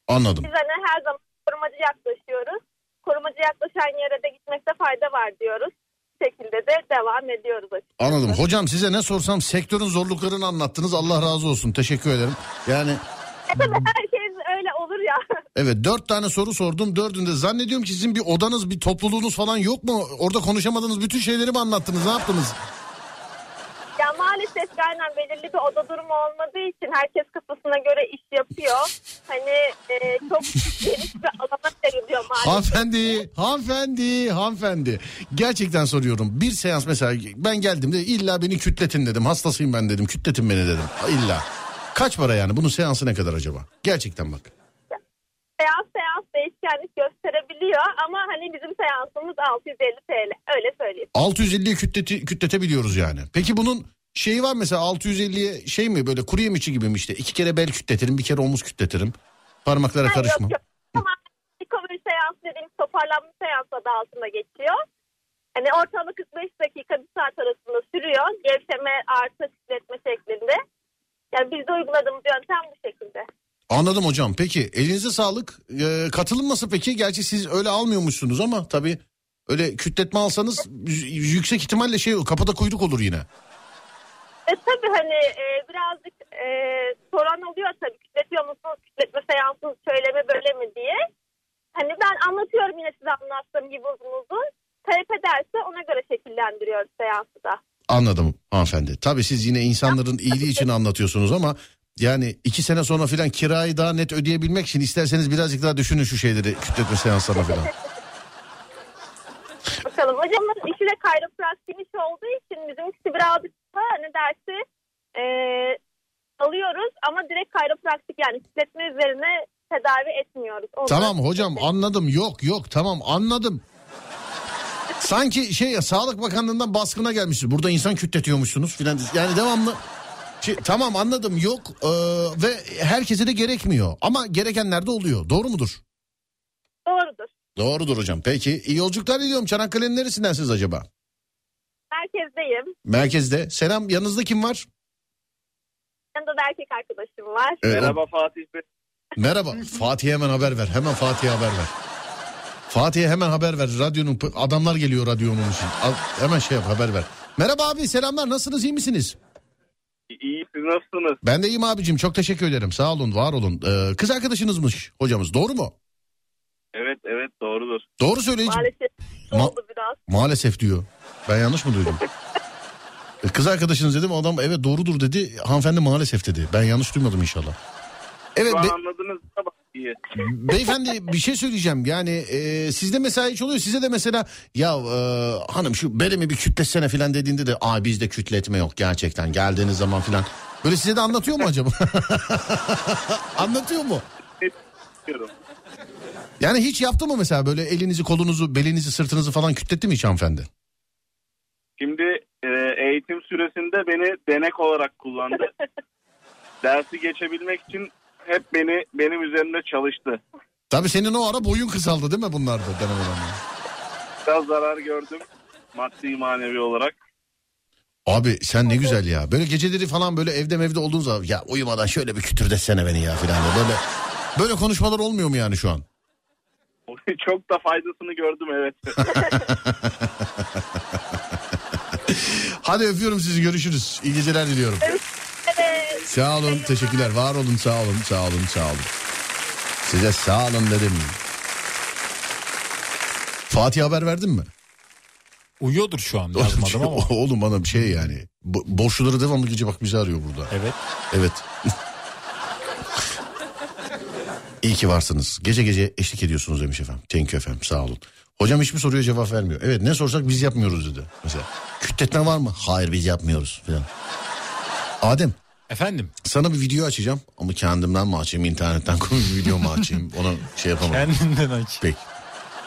Anladım. Biz hani her zaman korumacı yaklaşıyoruz. Korumacı yaklaşan yere de gitmekte fayda var diyoruz. Bu şekilde de devam ediyoruz açıkçası. Anladım. Hocam size ne sorsam sektörün zorluklarını anlattınız. Allah razı olsun. Teşekkür ederim. Yani E tabii herkes öyle olur ya. evet dört tane soru sordum. Dördünde zannediyorum ki sizin bir odanız, bir topluluğunuz falan yok mu? Orada konuşamadığınız bütün şeyleri mi anlattınız? Ne yaptınız? ya maalesef ki aynen belirli bir oda durumu olmadığı için herkes kafasına göre iş yapıyor. Hani e, çok geniş bir alana sayılıyor maalesef. Hanımefendi, hanımefendi, hanımefendi. Gerçekten soruyorum. Bir seans mesela ben geldim de illa beni kütletin dedim. Hastasıyım ben dedim. Kütletin beni dedim. İlla. Kaç para yani? Bunun seansı ne kadar acaba? Gerçekten bak. Seans seans değişkenlik gösterebiliyor ama hani bizim seansımız 650 TL öyle söyleyeyim. 650'ye kütleti, kütletebiliyoruz yani. Peki bunun şeyi var mesela 650'ye şey mi böyle kuru yemişçi gibi mi işte? İki kere bel kütletirim, bir kere omuz kütletirim. Parmaklara Ha, karışma. Yok, yok. Ama recovery seansı dediğimiz toparlanma seansı adı altında geçiyor. Hani ortalama 45 dakika bir saat arasında sürüyor. Gevşeme artı titretme şeklinde. Yani bizde uyguladığımız yöntem bu şekilde. Anladım hocam. Peki elinize sağlık. Ee, katılım nasıl peki? Gerçi siz öyle almıyormuşsunuz ama tabii öyle kütletme alsanız y- yüksek ihtimalle şey kapıda kuyruk olur yine. E tabii hani e, birazcık e, soran oluyor tabii kütletiyor musunuz, kütletme seansınız şöyle mi böyle mi diye. Hani ben anlatıyorum yine size anlattığım gibi uzun uzun. Talep ederse ona göre şekillendiriyoruz seansı da. Anladım hanımefendi. Tabii siz yine insanların iyiliği için anlatıyorsunuz ama yani iki sene sonra filan kirayı daha net ödeyebilmek için isterseniz birazcık daha düşünün şu şeyleri kütletme seanslarına filan. Bakalım hocamın işi de kayropraktik iş olduğu için bizimkisi birazcık da hani dersi e, alıyoruz ama direkt kayropraktik yani kütletme üzerine tedavi etmiyoruz. Onlar- Tamam hocam anladım yok yok tamam anladım. Sanki şey ya Sağlık Bakanlığı'ndan baskına gelmişiz. Burada insan kütletiyormuşsunuz filan. Yani devamlı şey, tamam anladım yok ee, ve herkese de gerekmiyor. Ama gerekenler de oluyor. Doğru mudur? Doğrudur. Doğrudur hocam. Peki iyi yolculuklar diliyorum. Çanakkale'nin neresinden siz acaba? Merkezdeyim. Merkezde. Selam yanınızda kim var? Yanında da erkek arkadaşım var. Ee, Merhaba Fatih Bey. Merhaba. Fatih'e hemen haber ver. Hemen Fatih'e haber ver. Fatih'e hemen haber ver. Radyonun adamlar geliyor radyonun için. Al- hemen şey yap haber ver. Merhaba abi selamlar nasılsınız iyi misiniz? İyi siz nasılsınız? Ben de iyiyim abicim çok teşekkür ederim sağ olun var olun. Ee, kız arkadaşınızmış hocamız doğru mu? Evet evet doğrudur. Doğru söyleyeceğim. Maalesef Ma- oldu biraz. Maalesef diyor. Ben yanlış mı duydum? E, Kız arkadaşınız dedim adam evet doğrudur dedi. Hanımefendi maalesef dedi. Ben yanlış duymadım inşallah. Evet Şu an be- anladınız da bak iyi. Beyefendi bir şey söyleyeceğim. Yani e, sizde mesela hiç oluyor. Size de mesela ya e, hanım şu belimi bir kütletsene falan dediğinde de aa bizde kütletme yok gerçekten geldiğiniz zaman falan. Böyle size de anlatıyor mu acaba? anlatıyor mu? Diyorum. Yani hiç yaptı mı mesela böyle elinizi kolunuzu belinizi sırtınızı falan kütletti mi hiç hanımefendi? Şimdi e, eğitim süresinde beni denek olarak kullandı. Dersi geçebilmek için hep beni benim üzerinde çalıştı. Tabii senin o ara boyun kısaldı değil mi bunlarda denemeden? Biraz zarar gördüm maddi manevi olarak. Abi sen ne güzel ya. Böyle geceleri falan böyle evde mevde olduğun zaman ya uyumadan şöyle bir kütürdetsene beni ya falan. diye. Böyle böyle konuşmalar olmuyor mu yani şu an? Çok da faydasını gördüm evet. Hadi öpüyorum sizi görüşürüz. İyi geceler diliyorum. Evet. Sağ olun teşekkürler var olun sağ olun sağ olun sağ olun. Size sağ olun dedim. Fatih haber verdin mi? Uyuyordur şu an yazmadım ama. Oğlum bana bir şey yani. Bo- borçluları devamlı gece bak bizi arıyor burada. Evet. Evet. İyi ki varsınız. Gece gece eşlik ediyorsunuz demiş efendim. Thank you efendim sağ olun. Hocam hiçbir soruya cevap vermiyor. Evet ne sorsak biz yapmıyoruz dedi. Mesela kütletme var mı? Hayır biz yapmıyoruz falan. Adem Efendim sana bir video açacağım. Ama kendimden mi açayım internetten komik bir video mu açayım? Ona şey yapamam. kendinden aç. Peki.